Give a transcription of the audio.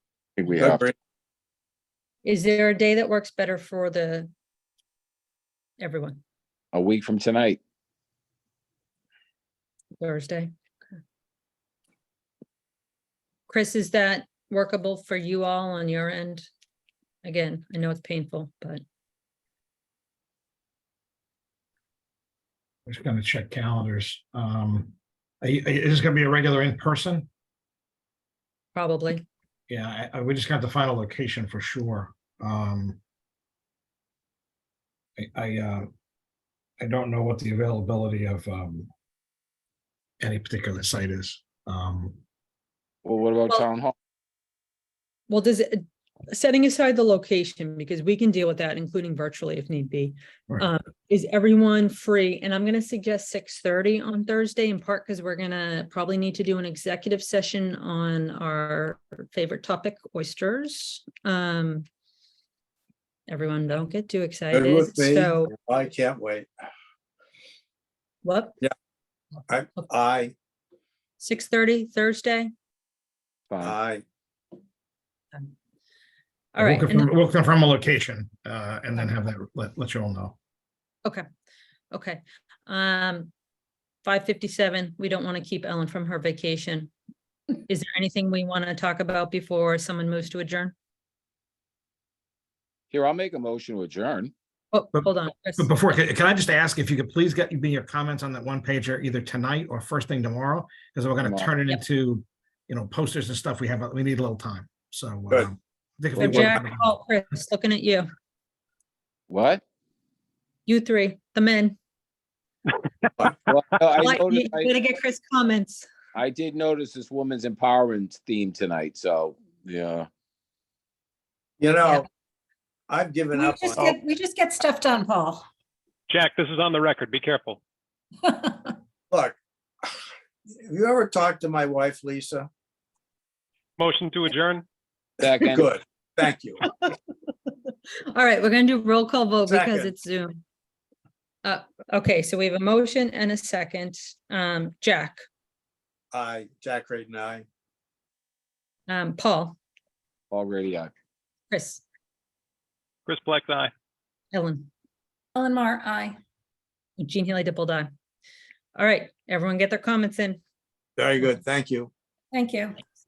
think we Good have, break. Is there a day that works better for the everyone? a week from tonight, Thursday? Okay. Chris, is that workable for you all on your end? Again, I know it's painful, but I'm just gonna check calendars. Um, are you- is this gonna be a regular in person? probably. Yeah, I- I, we just got the final location for sure. Um. I, I, uh, I don't know what the availability of, um. Any particular site is. Um, well, what about Well- town hall? Well, does it, setting aside the location, because we can deal with that, including virtually if need be. Right. um, Is everyone free? And I'm gonna suggest six thirty on Thursday in part because we're gonna probably need to do an executive session on our favorite topic, oysters. Um, Everyone don't get too Good excited. with me. So I can't wait. what, I, six thirty Thursday? Fine. I, All we'll right. and- confirm- We'll confirm a location, uh, and then have that, let, let you all know. Okay, um, five fifty-seven, we don't want to keep Ellen from her vacation. Is there anything we want to talk about before someone moves to adjourn? Here, I'll make a motion to adjourn. Oh, But- hold on. Chris. But before, can can I just ask if you could please get me your comments on that one pager either tonight or first thing tomorrow? Because we're gonna Tomorrow. turn it Yep. into, you know, posters and stuff. We have, we need a little time, so. Good. um, I think if So we work- Jack, Paul, Oh, Chris, looking at you, What? you three, the men. Well, no, I Like, noticed- you I- Gotta get Chris comments. I did notice this woman's empowerment theme tonight, so, yeah. you know, I've given We up just on, get, we just get stuff done, Paul. Jack, this is on the record. Be careful. look. Have you ever talked to my wife, Lisa? Motion to adjourn? Second, Good, thank you. All right, we're gonna do roll call vote because Second. it's Zoom. Uh, okay, so we have a motion and a second. Um, Jack, I, Jack Creighton, I. um, Paul, already, I Chris, Chris Black's eye. Ellen, Ellen Mar, aye. Jean Haley Dipple Dye. All right, everyone get their comments in. Very good, thank you. Thank you.